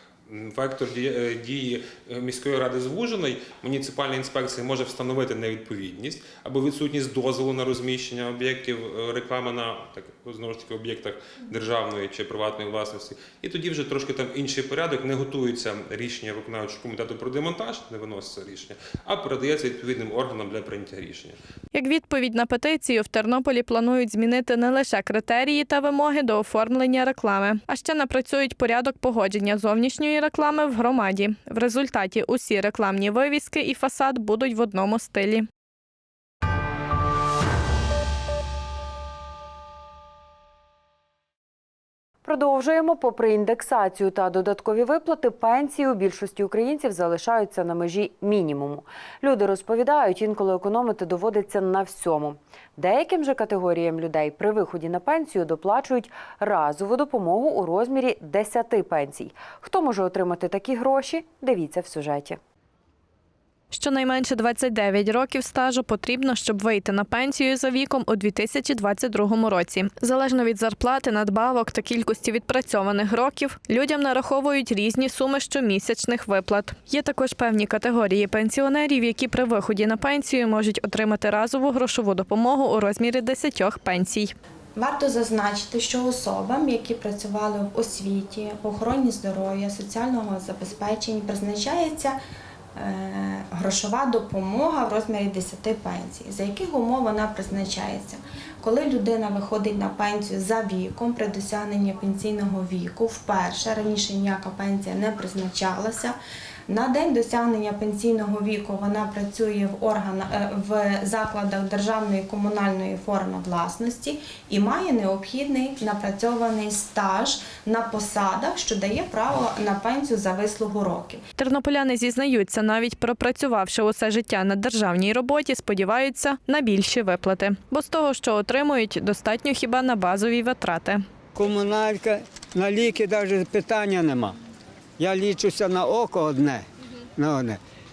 Вектор дії- е, е, міської ради звужений. Муніципальна інспекція може встановити невідповідність або відсутність дозволу на розміщення об'єктів е, реклами на так знову ж таки об'єктах державної чи приватної власності. І тоді вже трошки там інший порядок. Не готується рішення виконавчого комітету про демонтаж, не виноситься рішення, а передається відповідним органам для прийняття рішення. Як відповідь на петицію, в Тернополі планують змінити не лише критерії та вимоги до оформлення реклами, а ще напрацюють порядок погодження зовнішньої реклами в громаді. В результаті усі рекламні вивіски і фасад будуть в одному стилі. Продовжуємо. Попри індексацію та додаткові виплати, пенсії у більшості українців залишаються на межі мінімуму. Люди розповідають, інколи економити доводиться на всьому. Деяким же категоріям людей при виході на пенсію доплачують разову допомогу у розмірі 10 пенсій. Хто може отримати такі гроші? Дивіться в сюжеті. Щонайменше 29 років стажу потрібно, щоб вийти на пенсію за віком у 2022 році. Залежно від зарплати, надбавок та кількості відпрацьованих років, людям нараховують різні суми щомісячних виплат. Є також певні категорії пенсіонерів, які при виході на пенсію можуть отримати разову грошову допомогу у розмірі 10 пенсій. Варто зазначити, що особам, які працювали в освіті, охороні здоров'я, соціального забезпечення, призначається грошова допомога в розмірі 10 пенсій. За яких умов вона призначається? Коли людина виходить на пенсію за віком при досягненні пенсійного віку, вперше раніше ніяка пенсія не призначалася. На день досягнення пенсійного віку вона працює в органах е, в закладах державної комунальної форми власності і має необхідний напрацьований стаж на посадах, що дає право на пенсію за вислугу років. Тернополяни зізнаються, навіть пропрацювавши усе життя на державній роботі, сподіваються на більші виплати, бо з того, що отримують, достатньо хіба на базові витрати. Комуналька, на ліки навіть питання нема. Я лічуся на око одне. На одне.